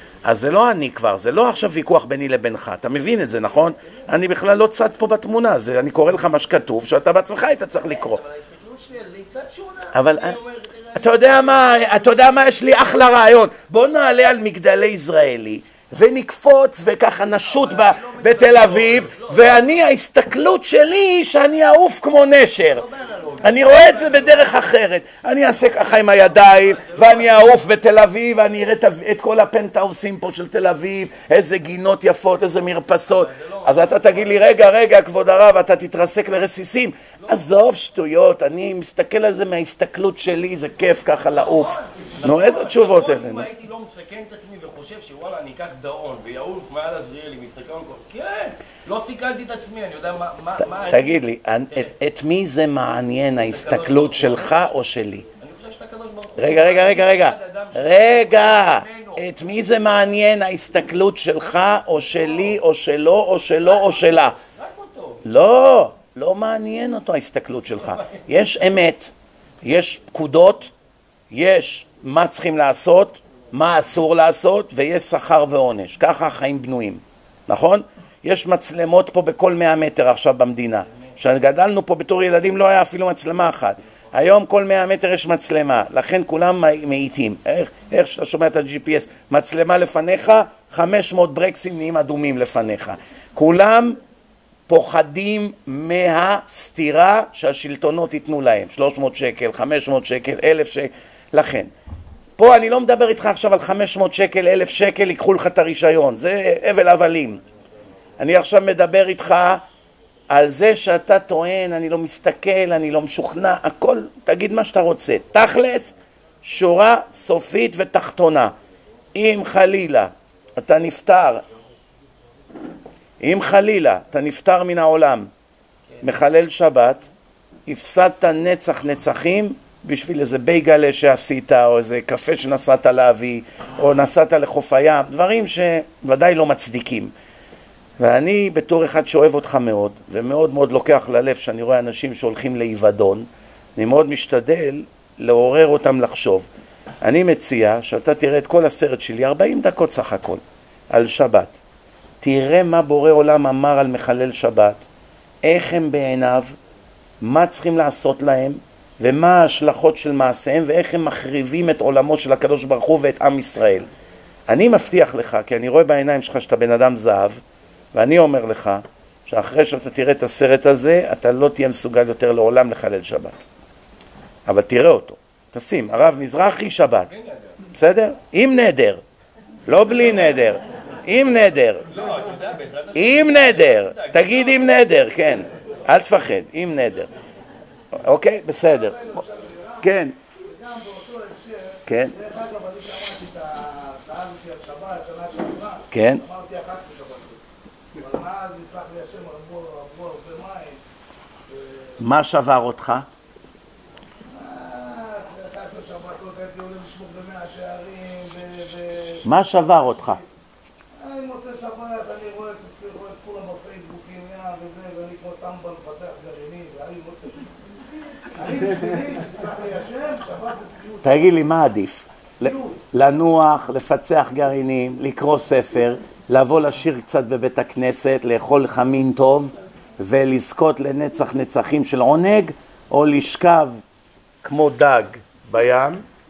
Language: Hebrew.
אז זה לא אני כבר, זה לא עכשיו ויכוח ביני לבינך, אתה מבין את זה, נכון? אני בכלל לא צד פה בתמונה, זה, אני קורא לך מה שכתוב, שאתה בעצמך היית צריך לקרוא. אבל אומר, אתה יודע מה, אתה יודע מה, יש לי אחלה רעיון. בוא נעלה על מגדלי ישראלי ונקפוץ וככה נשוט ב- בתל אביב, ואני, ההסתכלות שלי שאני אעוף כמו נשר. אני רואה את זה בדרך אחרת. אני אעשה ככה עם הידיים, ואני אעוף בתל אביב, ואני אראה את כל הפנטהאוסים פה של תל אביב, איזה גינות יפות, איזה מרפסות. אז אתה תגיד לי, רגע, רגע, כבוד הרב, אתה תתרסק לרסיסים. עזוב שטויות, אני מסתכל על זה מההסתכלות שלי, זה כיף ככה לעוף. נו, איזה תשובות אלה? אם? הייתי לא מסכן את עצמי וחושב שוואלה, אני אקח דאון ויעוף מעל עזריאלי, מסתכל על כל... כן, לא סיכנתי את עצמי, אני יודע מה... תגיד לי, את מי זה מעניין ההסתכלות שלך או שלי? רגע, רגע, רגע, רגע, רגע. את מי זה מעניין ההסתכלות שלך או שלי או שלו או שלו או שלה? רק אותו. לא, לא מעניין אותו ההסתכלות שלך. יש אמת, יש פקודות, יש מה צריכים לעשות, מה אסור לעשות, ויש שכר ועונש. ככה החיים בנויים, נכון? יש מצלמות פה בכל 100 מטר עכשיו במדינה. כשגדלנו פה בתור ילדים לא היה אפילו מצלמה אחת. היום כל 100 מטר יש מצלמה, לכן כולם מאיטים. איך, איך שאתה שומע את ה-GPS, מצלמה לפניך, 500 ברקסים נהיים אדומים לפניך. כולם פוחדים מהסתירה שהשלטונות ייתנו להם, 300 שקל, 500 שקל, 1,000 שקל, לכן. פה אני לא מדבר איתך עכשיו על 500 שקל, 1,000 שקל, ייקחו לך את הרישיון, זה הבל הבלים. אני עכשיו מדבר איתך על זה שאתה טוען, אני לא מסתכל, אני לא משוכנע, הכל, תגיד מה שאתה רוצה. תכלס, שורה סופית ותחתונה. אם חלילה אתה נפטר אם חלילה אתה נפטר מן העולם, מחלל שבת, הפסדת נצח נצחים בשביל איזה בייגלה שעשית, או איזה קפה שנסעת להביא, או נסעת לחוף הים, דברים שוודאי לא מצדיקים. ואני בתור אחד שאוהב אותך מאוד, ומאוד מאוד לוקח ללב שאני רואה אנשים שהולכים לאבדון, אני מאוד משתדל לעורר אותם לחשוב. אני מציע שאתה תראה את כל הסרט שלי, 40 דקות סך הכל, על שבת. תראה מה בורא עולם אמר על מחלל שבת, איך הם בעיניו, מה צריכים לעשות להם, ומה ההשלכות של מעשיהם, ואיך הם מחריבים את עולמו של הקדוש ברוך הוא ואת עם ישראל. אני מבטיח לך, כי אני רואה בעיניים שלך שאתה בן אדם זהב, ואני אומר לך שאחרי שאתה תראה את הסרט הזה, אתה לא תהיה מסוגל יותר לעולם לחלל שבת. אבל תראה אותו, תשים, הרב מזרחי שבת, בסדר? עם נדר, לא בלי נדר, עם נדר, לא. עם נדר, תגיד עם נדר, כן, אל תפחד, עם נדר. אוקיי, בסדר. כן. כן, דרך אבל מאז, יסלח לי השם, עברו עברו הרבה מים. מה שבר אותך? אה, 11 שבתות הייתי עולה לשמור במאה שערים, ו... ו- מה שבר אותך? אני מוצא שבת, אני רואה את כולם בפייסבוקים, וזה, ואני כמו טמבל מפצח גרעיני, זה היה לי מאוד קשה. אני בשבילי, שיסלח לי השם, שבת זה סיוט. תגיד לי, מה עדיף? לנוח, לפצח גרעינים, לקרוא ספר, לבוא לשיר קצת בבית הכנסת, לאכול חמין טוב ולזכות לנצח נצחים של עונג, או לשכב כמו דג בים,